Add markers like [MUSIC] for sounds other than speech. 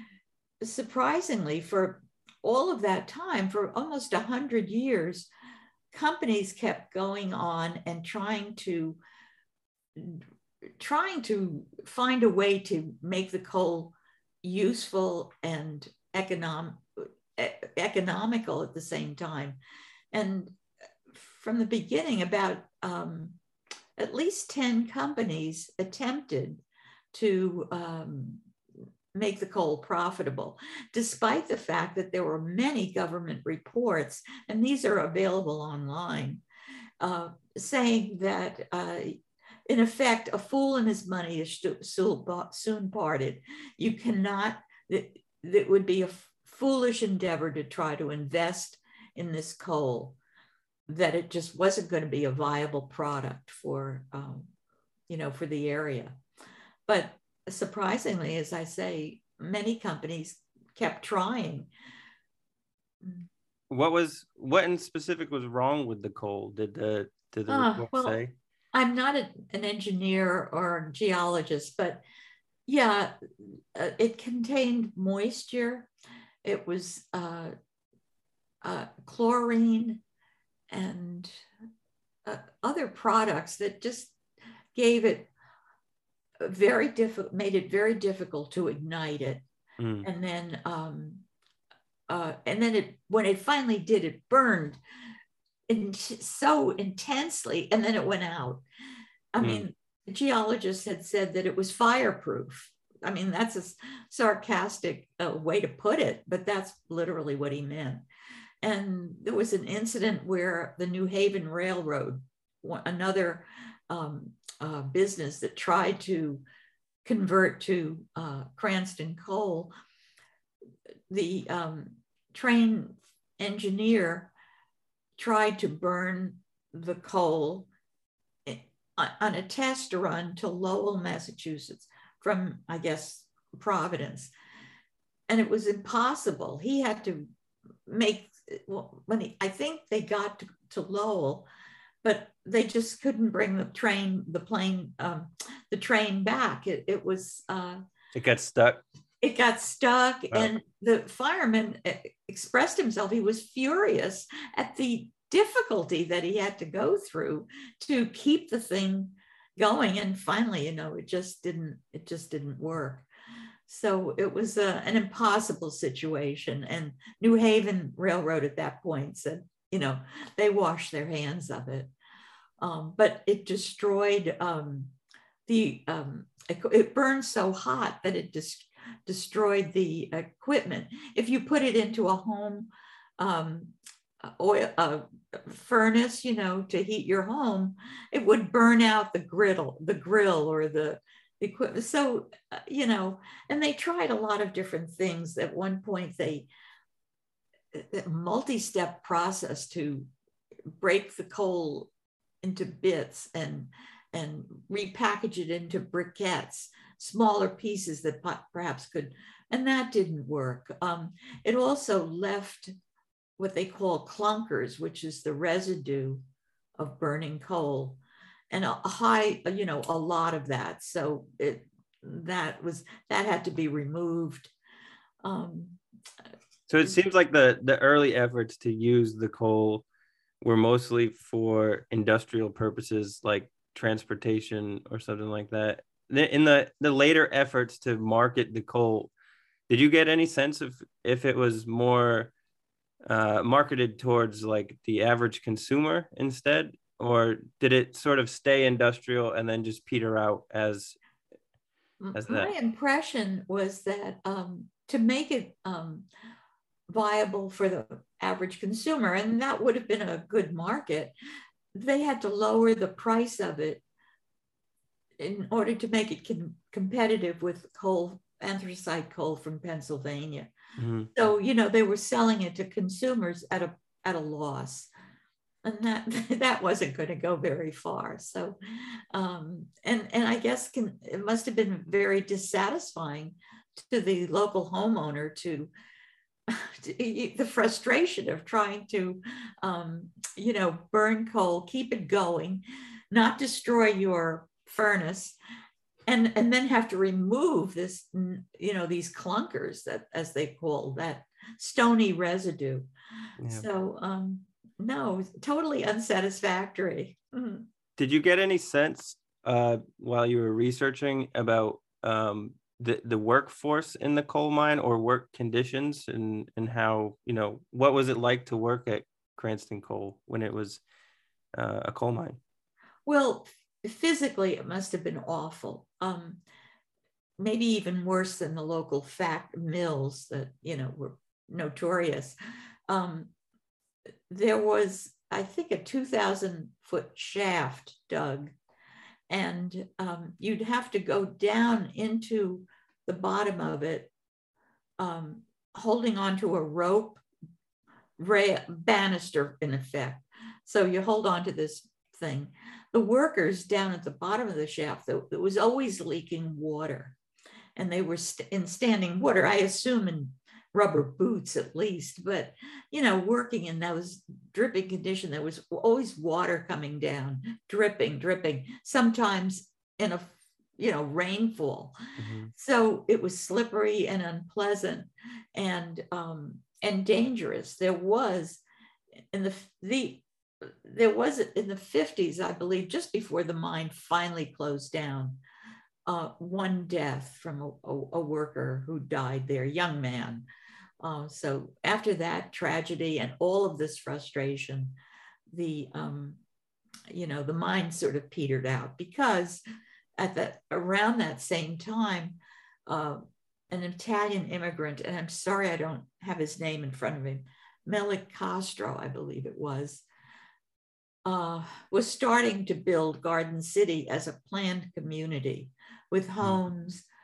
surprisingly, for all of that time, for almost a hundred years, companies kept going on and trying to trying to find a way to make the coal useful and economic economical at the same time. And from the beginning, about um, at least 10 companies attempted to um, make the coal profitable, despite the fact that there were many government reports, and these are available online, uh, saying that uh, in effect, a fool and his money is soon parted. You cannot, that would be a foolish endeavor to try to invest in this coal, that it just wasn't going to be a viable product for, um, you know, for the area. But surprisingly, as I say, many companies kept trying. What was what in specific was wrong with the coal? Did the did the uh, well, say? I'm not a, an engineer or a geologist, but yeah, uh, it contained moisture. It was uh, uh, chlorine and uh, other products that just gave it very difficult, made it very difficult to ignite it. Mm. And then, um, uh, and then it when it finally did, it burned in, so intensely, and then it went out. I mm. mean, the geologist had said that it was fireproof. I mean, that's a sarcastic uh, way to put it, but that's literally what he meant. And there was an incident where the New Haven Railroad, another um, uh, business that tried to convert to uh, Cranston coal, the um, train engineer tried to burn the coal on a test run to Lowell, Massachusetts, from, I guess, Providence. And it was impossible. He had to make, well, when he, I think they got to, to Lowell, but they just couldn't bring the train, the plane, um, the train back. It, it was. Uh, it got stuck. It got stuck, and the fireman uh, expressed himself. He was furious at the difficulty that he had to go through to keep the thing going and finally you know it just didn't it just didn't work. So it was a, an impossible situation and new haven railroad at that point said you know they washed their hands of it. Um, but it destroyed um, the um, it, it, burned so hot that it just destroyed the equipment. If you put it into a home um, oil uh, furnace, you know, to heat your home, it would burn out the griddle, the grill or the equipment. So, uh, you know, and they tried a lot of different things. At one point, they a multi-step process to break the coal into bits and and repackage it into briquettes, smaller pieces that perhaps could, and that didn't work. Um, it also left what they call clunkers, which is the residue of burning coal, and a high, you know, a lot of that. So it that was that had to be removed. Um, so it seems like the the early efforts to use the coal were mostly for industrial purposes, like transportation or something like that. In the the later efforts to market the coal, did you get any sense of if it was more uh, marketed towards like the average consumer instead, or did it sort of stay industrial and then just peter out as as that? My impression was that um, to make it um, viable for the average consumer, and that would have been a good market, they had to lower the price of it in order to make it com- competitive with coal anthracite coal from Pennsylvania. Mm-hmm. So, you know, they were selling it to consumers at a at a loss. And that [LAUGHS] that wasn't going to go very far. So, um, and and I guess can, it must have been very dissatisfying to the local homeowner to, [LAUGHS] to the frustration of trying to, um, you know, burn coal, keep it going, not destroy your furnace, and and then have to remove this you know these clunkers that as they call that stony residue yeah. so um no totally unsatisfactory mm. did you get any sense uh while you were researching about um the, the workforce in the coal mine or work conditions and and how you know what was it like to work at cranston coal when it was uh, a coal mine well physically it must have been awful um, maybe even worse than the local fact mills that you know were notorious um, there was i think a 2000 foot shaft dug and um, you'd have to go down into the bottom of it, um, holding onto a rope banister in effect. So you hold on to this thing. The workers down at the bottom of the shaft, it was always leaking water, and they were st- in standing water. I assume in rubber boots at least, but you know, working in those dripping condition, there was always water coming down, dripping, dripping, sometimes in a you know rainfall mm-hmm. so it was slippery and unpleasant and um and dangerous there was in the the there was in the 50s i believe just before the mine finally closed down uh, one death from a, a, a, worker who died there young man. Uh, so after that tragedy and all of this frustration, the um, you know the mind sort of petered out because at that around that same time, uh, an Italian immigrant, and I'm sorry I don't have his name in front of me, Melik Castro, I believe it was, uh, was starting to build Garden City as a planned community with hmm. homes